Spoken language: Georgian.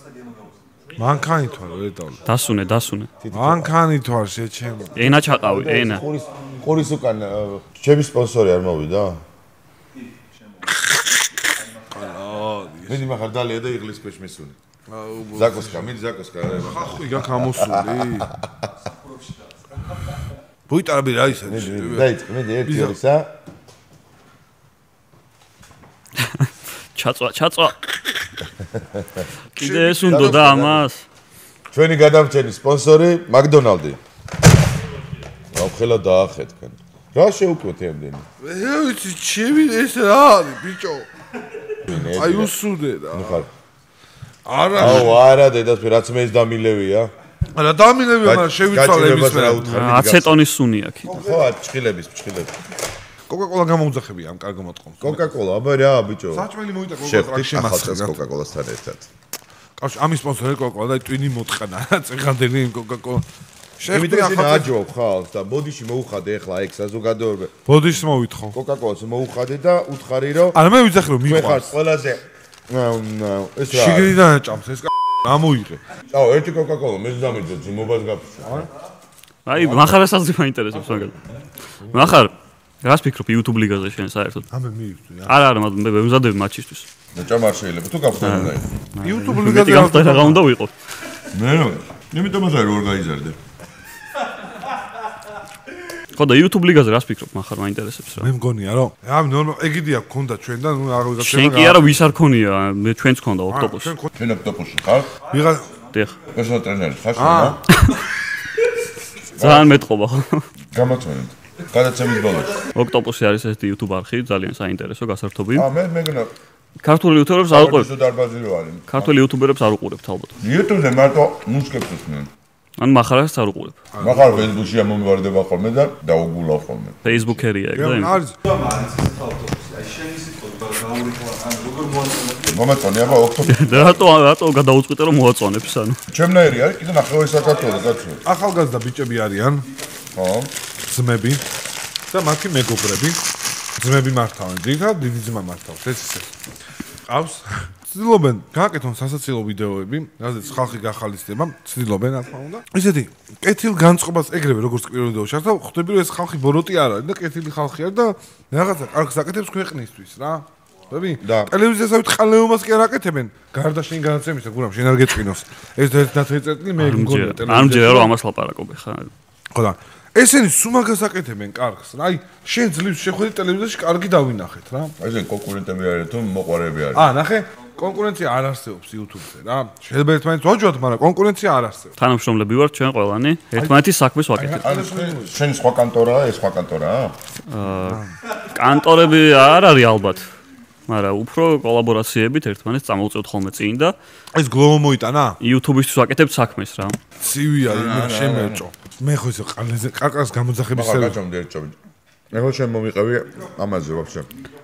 მანქანი თუ არ ვერ დავლე დასუნე დასუნე. მანქანი თუ არ შეჩემ ენა ჩაყავი ენა. ყურის ყურის უკან э, ჩემი სპონსორი არ მოვიდა. მიდი მაგარ დალია და იღლის ქვეშ მისუნი. ზაკოსკა მიდი ზაკოსკა ხახი გაქ ამოსული ბუიტარები რა ის არის დაიწყე მიდი ერთი ორისა ჩაწვა ჩაწვა. კიდე ეს უნდა და ამას. ჩვენი გადამჭერი სპონსორი მაკდონალდი. რა ხელა დაახეთქენ რა შეუკვეთ ამდენი მე ვიცი ჩემი ეს რა არის ბიჭო? აი უსუდე რა. ხარ. არა აუ არა დედას რაც მე ეს დამილევია რა დამინები მაგრამ შევიცვალე იმის მიდი აცეტონის სუნი აქ ხო ჭხილების ჭხილების კოკაკოლა გამოუძახები ამ კარგ მოწყობს კოკაკოლა აბა რა ბიჭო. საჭმელი შევხვდით კოკაკოლა შემასხა კოკაკოლასთან ერთად. კავშირ ამის სპონსორი კოკაკოლა და ტვინი მოწყანა წეგანდელი იმ კოკაკოლა იმიტომ შეხვდი ისინი ახალ აჯობ ხალხს და ბოდიში მოუხადე ახლა ეგ საზოგადოება ბოდიშს მოვითხოვ კოკაკოლას მოუხადე და უთხარი რომ არა მე ვიცახი რომ მე ხარ მიყვარს ყველაზე ეს რა არის? შიგნიდან აჭამს ეს გამოიღე. აუ, ერთი კოკაკოლა მე ზამიძე ძიმობას გაფიშა. აი, მახარასაც მაინტერესებს მაგალითად. მახარ რას ფიქრობ YouTube ლიგაზე შენ საერთოდ? ამე მივხვდი. არა, არა, მე ვემზადებ მატჩისთვის. ნაჭამ არ შეიძლება. თუ გახსნა უნდა იყოს. YouTube ლიგაზე გამხდარა რა უნდა ვიყო? მე რა? მე მეტომაც არ ვარ გაიზარდე. ხო და YouTube ლიგაზე რას ფიქრობ מחარ მაინტერესებს რა მე მგონია რომ ამ ნორმა ეგიდია გქონდა ჩვენ და ნუ აღარ შენ კი არა ვის არ ქონია მე ჩვენც ქონდა ოქტოპუსი ჩვენ ოქტოპუსში ხარ? ვიღა დიახ პერსონალ ტრენერი ხარ შენ? რა? ძალიან მეტყობა ხო გამოცემით. გადაცემის ბოლოს. ოქტოპუსი არის ესეთი YouTube არხი ძალიან საინტერესო გასართობი აა მე მეგონა ქართული იუთუბერებს არ არის. ქართული იუთუბერებს არ უყურებთ ალბათ YouTube-ზე მარტო მუსიკებს უსმენ. ან מחარას არ უყურებ მაგარ Facebook-ში ამომვარდება ხოლმე და დაუგულავ ხოლმე. Facebook-ერია ეგ და იმ- არის მომეწონია აბა ოქტოპუსი. და რატო რატო გადაუწყვიტე რომ მოაწონებს ანუ? ჩემნაირი არის კიდე ნახევარი საქართველოს კაცო. ახალგაზრდა ბიჭები არიან. ხო? ძმები. და მათი მეგობრები. ძმები მართავენ. ძირითადად დიდი ძმა მართავს ეს ისე. ყავს ცდილობენ გააკეთონ სასაცილო ვიდეოები რაზეც ხალხი გახალისდება ცდილობენ რა თქმა უნდა. ისეთი კეთილ განწყობას ეგრევე როგორც პირველ ვიდეოში ახლა ხვდები რომ ეს ხალხი ბოროტი არ არის და კეთილი ხალხი არის და რაღაცა კარგს აკეთებს ქვეყნისთვის რა. ხვდები? და. ტელევიზიასავით ყალეომას კი არ აკეთებენ. გარდა შენ განაცემისა გურამ შენ არ გეწინოს. ეს ერთ დათვე წერტილი მე არ მგონია მჯერა არ მჯერა რომ ამას ლაპარაკობ ხა. ხო და ესენი სუმაგას აკეთებენ კარგს რა. აი შენ ძლივს შეხვედი ტელევიზიაში კარგი დავინახეთ რა. აი ეს კონკურენტები არიან თუ მოყარები არიან. აა ნახე კონკურენცია არ არსებობს YouTube-ზე რა. შეიძლება ერთმანეთს ვაჯვათ მაგრამ კონკურენცია არ არსებობს. თანამშრომლები ვართ ჩვენ ყველანი. ერთმანეთის საქმეს ვაკეთებთ. შენ- შენი სხვა კანტორაა, ეს სხვა კანტორაა? კანტორები არ არის ალბათ. მაგრამ უფრო კოლაბორაციებით ერთმანეთს წამოვწევთ ხოლმე წინ და ეს გლოვა მოიტანა. YouTube-ისთვის ვაკეთებთ საქმეს რა. ცივია იმე შემერჭო მე ხო ისე ყალეზე კარკას გამოძახების მაგარ სერვი გაჭომ დერჭობი. მე ხო შენ მომიყევი ამაზე ვაფშე.